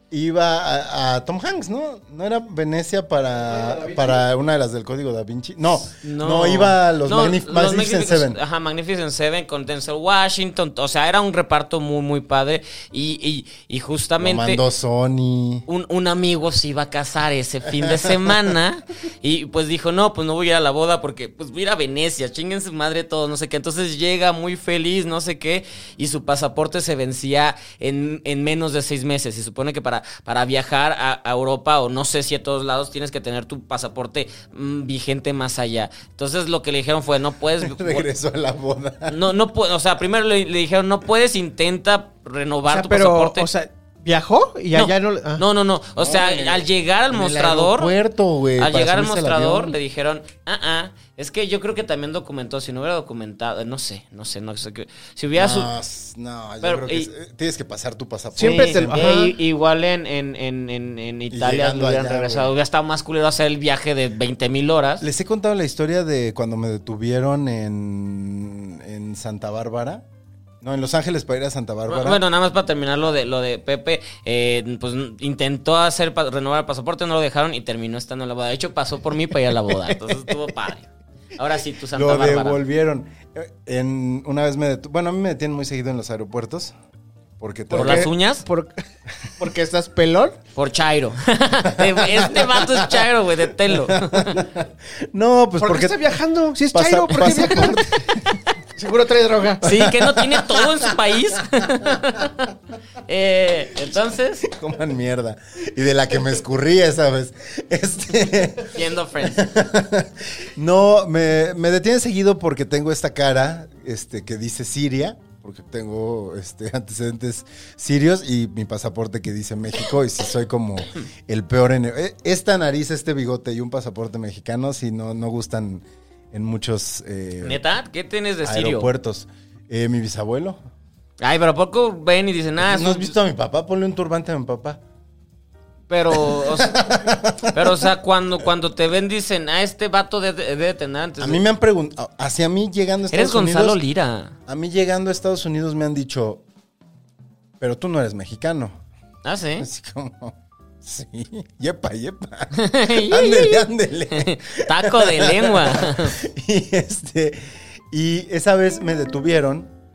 Iba a, a Tom Hanks, ¿no? ¿No era Venecia para, para una de las del Código Da Vinci? No, no, iba a los, no, Magnif- los Magnificent Magnificent- Seven. Ajá, Magnificent Seven con Denzel Washington. O sea, era un reparto muy, muy padre. Y, y, y Lo justamente. mandó Sony. un, un amigo se iba a casar ese fin de semana y pues dijo, no, pues no voy a ir a la boda porque pues voy a ir a Venecia, chinguen su madre todo, no sé qué. Entonces llega muy feliz, no sé qué, y su pasaporte se vencía en, en menos de seis meses. Y supone que para, para viajar a, a Europa o no sé si a todos lados tienes que tener tu pasaporte mm, vigente más allá. Entonces lo que le dijeron fue, no puedes... Regresó a la boda. No, no puedes, o sea, primero le, le dijeron, no puedes, intenta O renovar sea, tu pero, pasaporte. o sea, viajó y No, allá no. le- ah. no, no, no. O sea, al llegar al en el mostrador. aeropuerto, güey, al para llegar al subirse al mostrador avión. le dijeron, ah, ah. Es que yo creo que también documentó. Si no hubiera documentado, eh, no sé, no sé, no sé. qué- Si hubiera su. No, s- no, yo Pero, creo que y- s- tienes que pasar tu pasaporte. Siempre Sí, te- sí, ajá. y- e igual en, en, en, en, en Italia llegando lo hubieran allá, regresado. güey. Hubiera estado más culero hacer el viaje de 20 mil horas. Les he contado la historia de cuando me detuvieron en, en Santa Bárbara. No, en Los Ángeles para ir a Santa Bárbara. Bueno, nada más para terminar lo de lo de Pepe, eh, pues intentó hacer pa- renovar el pasaporte, no lo dejaron y terminó estando en la boda. De hecho, pasó por mí para ir a la boda. Entonces estuvo padre. Ahora sí, tu Santa lo Bárbara. devolvieron. Eh, En, una vez me detu- Bueno, a mí me detienen muy seguido en los aeropuertos. Porque ¿Por tengo- las uñas? ¿Por- porque estás pelón. Por Chairo. este vato es Chairo, güey, deténlo. No, pues ¿Por, qué porque. está viajando? Si es Pasa- Chairo, ¿por qué pasa viaja? Seguro trae droga. Sí, que no tiene todo en su país. Eh, entonces, Coman mierda. Y de la que me escurrí esa vez. Este. siendo friends. No, me, me detienen seguido porque tengo esta cara este, que dice Siria, porque tengo este, antecedentes sirios y mi pasaporte que dice México. Y si soy como el peor en. eh, Esta nariz, este bigote y un pasaporte mexicano, si no, no gustan en muchos eh, ¿Neta? ¿Qué tienes de Sirio? aeropuertos. Eh, mi bisabuelo. Ay, pero ¿a poco ven y dicen, ah, ¿No has son- visto a mi papá? Ponle un turbante a mi papá. Pero, o sea, pero, o sea, cuando, cuando te ven dicen, ah, este vato de- de- debe tener antes. A mí me han preguntado. Hacia mí llegando a Eres Estados Gonzalo Unidos- Lira. A mí llegando a Estados Unidos me han dicho, pero tú no eres mexicano. Ah, sí. Así como, sí, yepa, yepa. ándele, ándele. Taco de lengua. y este, y esa vez me detuvieron